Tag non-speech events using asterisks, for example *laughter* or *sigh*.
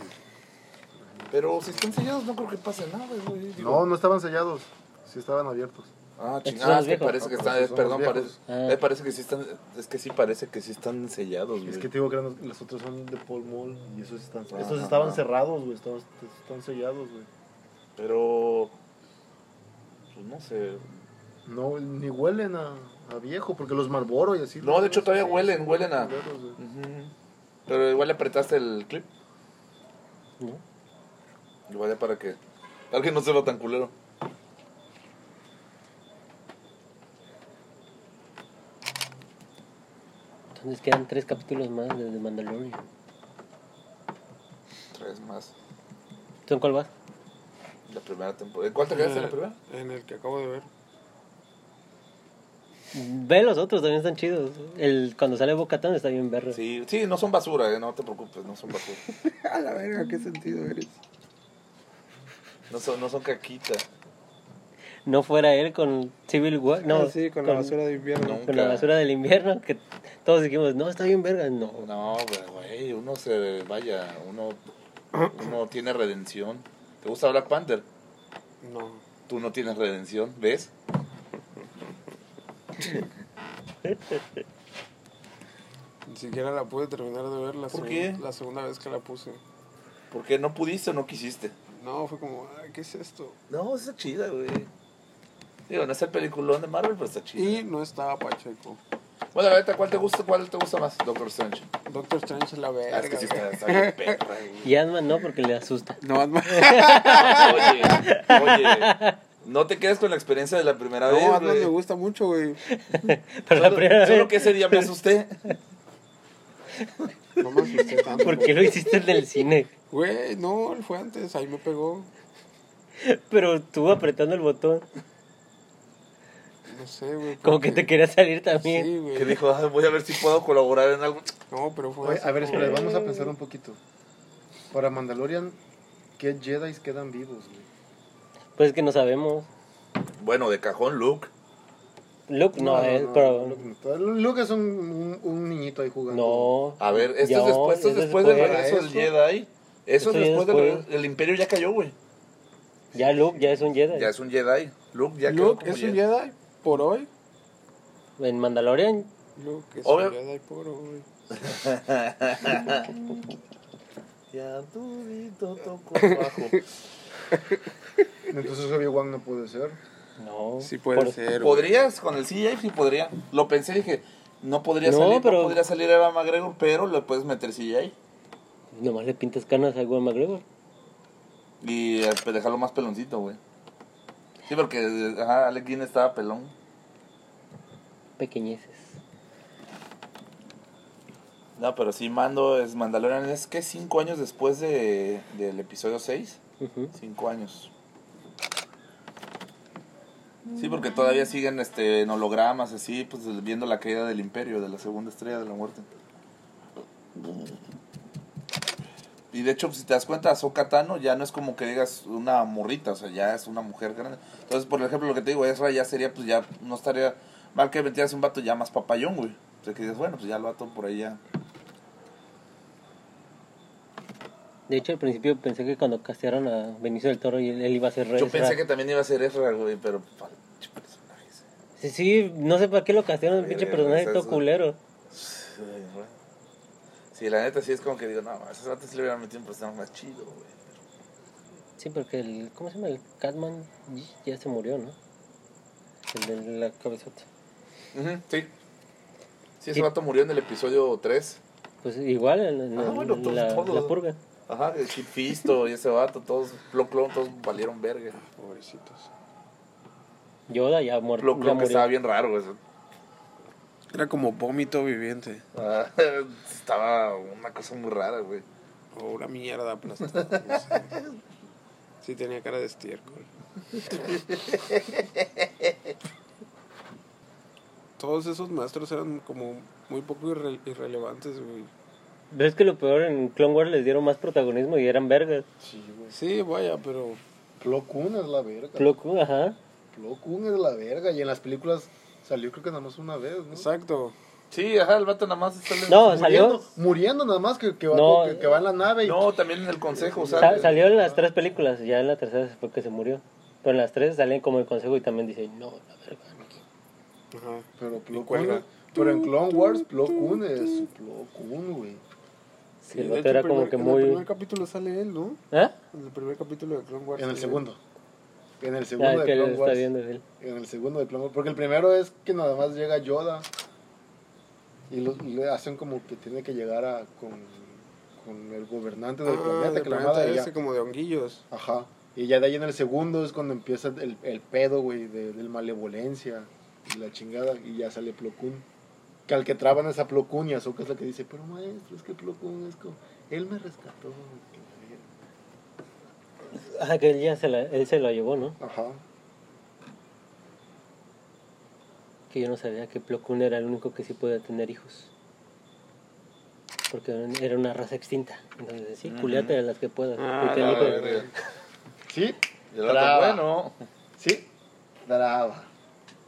Pero si están sellados, no creo que pase nada, güey. No, Digo, no estaban sellados. Sí estaban abiertos. Ah, Estos son chingados, los que viejos. Ah. parece que Ah, están. pues, eh, son Perdón, los parece. viejos. eh, parece que sí están. Es que sí parece que sí están sellados, güey. Es que te digo que eran los, los otros son de Paul Mall y esos están, Ajá. estos estaban cerrados, güey. Estaban, están sellados, güey. Pero. Pues no sé. No, ni huelen a, a viejo, porque los Marlboro y así. No, de hecho, todavía huelen, huelen a- culeros, güey. Ujú. Pero igual le apretaste el clip. no. Igual ya para que. Para que no se vea tan culero. Entonces quedan tres capítulos más de The Mandalorian. Tres más. ¿Tú en cuál vas? La primera temporada. ¿Cuál te quedaste en la Eh, primera? En el que acabo de ver. Ve los otros, también están chidos. El, cuando sale Boca está bien verlo. Sí, sí, no son basura, eh, no te preocupes, no son basura. *laughs* A la verga, ¿qué sentido eres? No son, no son caquita. No fuera él con Civil War. No, No, Ah, sí, con la basura de invierno. No. con la Nunca. basura del invierno, que todos dijimos, no, está bien verga. No, No, pero, güey, uno se vaya, uno, uno tiene redención. ¿Te gusta Black Panther? No. Tú no tienes redención, ¿ves? Ni siquiera la pude terminar de ver la, ¿Por segun- qué? la segunda vez que la puse. Porque no pudiste o no quisiste. No, fue como, "Ay, ¿qué es esto? No, está chida, güey. Digo, no es el peliculón de Marvel, pero está chida. Y no estaba Pacheco. Bueno, ahorita, ¿cuál te gusta, cuál te gusta más? Doctor Strange. Doctor Strange es la verga. Ah, es que sí güey. está, está bien perra, güey. y Ant-Man no, porque le asusta. *laughs* No, Ant-Man. *laughs* Oye, oye, no te quedes con la experiencia de la primera vez, no, Ant-Man güey. me gusta mucho, güey. Pero la Solo- primera Solo vez, que ese día me asusté. No me asusté tanto. *laughs* ¿por qué lo hiciste en el cine? Güey, no, él fue antes, ahí me pegó. Pero tú apretando el botón, No sé, güey. como que te querías salir también. Sí, Que güey. dijo, "Ah, voy a ver si puedo colaborar en algo. No, pero fue Oye, así a ver, como- espera, vamos a pensar un poquito. Para Mandalorian, ¿qué Jedi quedan vivos, güey? Pues es que no sabemos. Bueno, de cajón, Luke. Luke no, es, pero. Luke, Ah, no está. Luke es un, un, un niñito ahí jugando. No. A ver, esto No, es después, esto es después del regreso del Eso. Jedi. Eso Eso es ya después del después. regreso. El Imperio ya cayó, güey. Ya Luke ya es un Jedi. Ya es un Jedi. Luke ya quedó Luke como es un Jedi por hoy. En Mandalorian, Luke es Obvio. un Jedi por hoy. Ya todito tocó bajo. Entonces Obi-Wan no puede ser. no. Sí puede Por- ser. güey. ¿Podrías? Con el CGI sí podría. Lo pensé y dije, no podría No, salir, pero- no podría salir Eva McGregor, pero le puedes meter CGI. Nomás le pintas canas a Ewan McGregor. Y eh, pues, dejarlo más peloncito, güey. Sí, porque eh, ajá, Alec Guinness estaba pelón. Pequeñeces. No, pero sí, Mando es Mandalorian. Es que cinco años después de, del episodio 6. Ujú. Cinco años. Sí, porque todavía siguen este, en hologramas, así, pues viendo la caída del imperio, de la segunda estrella de la muerte. Y de hecho, si te das cuenta, Ahsoka Tano ya no es como que digas una morrita, o sea, ya es una mujer grande. Entonces, por ejemplo, lo que te digo, Ezra ya sería, pues ya no estaría mal que metieras un vato ya más papayón, güey. O sea, que dices, bueno, pues ya el vato por ahí ya. De hecho, al principio pensé que cuando castearon a Benicio del Toro y él, él iba a ser rey. Yo pensé que también iba a ser Ezra, güey, pero. pal, pinche personaje Sí, ese. sí, no sé para qué lo castearon, un Sí, pinche güey, personaje pues todo eso. culero. Sí, la neta sí es como que digo, no, a esos ratos sí le hubieran metido un personaje más chido, güey. Sí, porque el. ¿Cómo se llama? El Catman ya se murió, ¿no? El de la cabezota. Ujú, sí. Sí, ese vato murió en el episodio 3. Pues igual, en, en- Ah, bueno, todos- la, todos. la purga. Ajá, el Kid Fisto y ese vato, todos, Plo Clon, todos valieron verga. Pobrecitos. Yoda ya, muer- Plo ya Clon que murió. estaba bien raro, güey. Era como vómito viviente. Ah, *laughs* estaba una cosa muy rara, güey. O una mierda aplastada. no sé. Sí, tenía cara de estiércol. Todos esos maestros eran como muy poco irre- irrelevantes, güey. Pero es que lo peor en Clone Wars les dieron más protagonismo y eran vergas. Sí, güey. Sí, vaya, pero Plo Koon es la verga. Plo Koon, ajá. Plo Koon es la verga. Y en las películas salió creo que nada más una vez, ¿no? exacto. Sí, ajá, el vato nada más sale- No, Muriendo, salió, muriendo nada más que, que, va, No. que, que va en la nave. Y, No, también en el consejo, sa- ¿sabes? salió en las tres películas, ya en la tercera fue que se murió. Pero en las tres salen como el consejo y también dice, no, la verga. Ajá. Pero Plo Y cuelga. Koon- Pero en Clone Wars, Plo Koon es Plo Koon, güey. Sí, el de vato hecho, era el como primer- que En el muy... primer capítulo sale él, ¿no? ¿Ah? En el primer capítulo de Clone Wars. En el sale segundo. En el Ah, segundo es de que lo Clone está Wars. viendo él. En el segundo de Clone Wars. Porque el primero es que nada más llega Yoda. Y lo- le hacen como que tiene que llegar a con, con el gobernante él. del Ah, planeta, del que la planeta madre ya. ese como de honguillos. Ajá. Y ya de ahí en el segundo es cuando empieza el, el pedo, güey, de, del malevolencia y la chingada. Y ya sale Plo Koon. Que al que traban es a Plo Koon y Ahsoka es la que dice, pero maestro, es que Plo Koon es como... Él me rescató. que la verga". Ajá, que él ya se la, él se lo llevó, ¿no? Ajá. Que yo no sabía que Plo Koon era el único que sí podía tener hijos. Porque era una raza extinta. Entonces, sí, Ujú. culiate a las que puedas. Ah, porque la el hijo- verga. Sí, Y el vato, Brava. bueno. sí. Brava.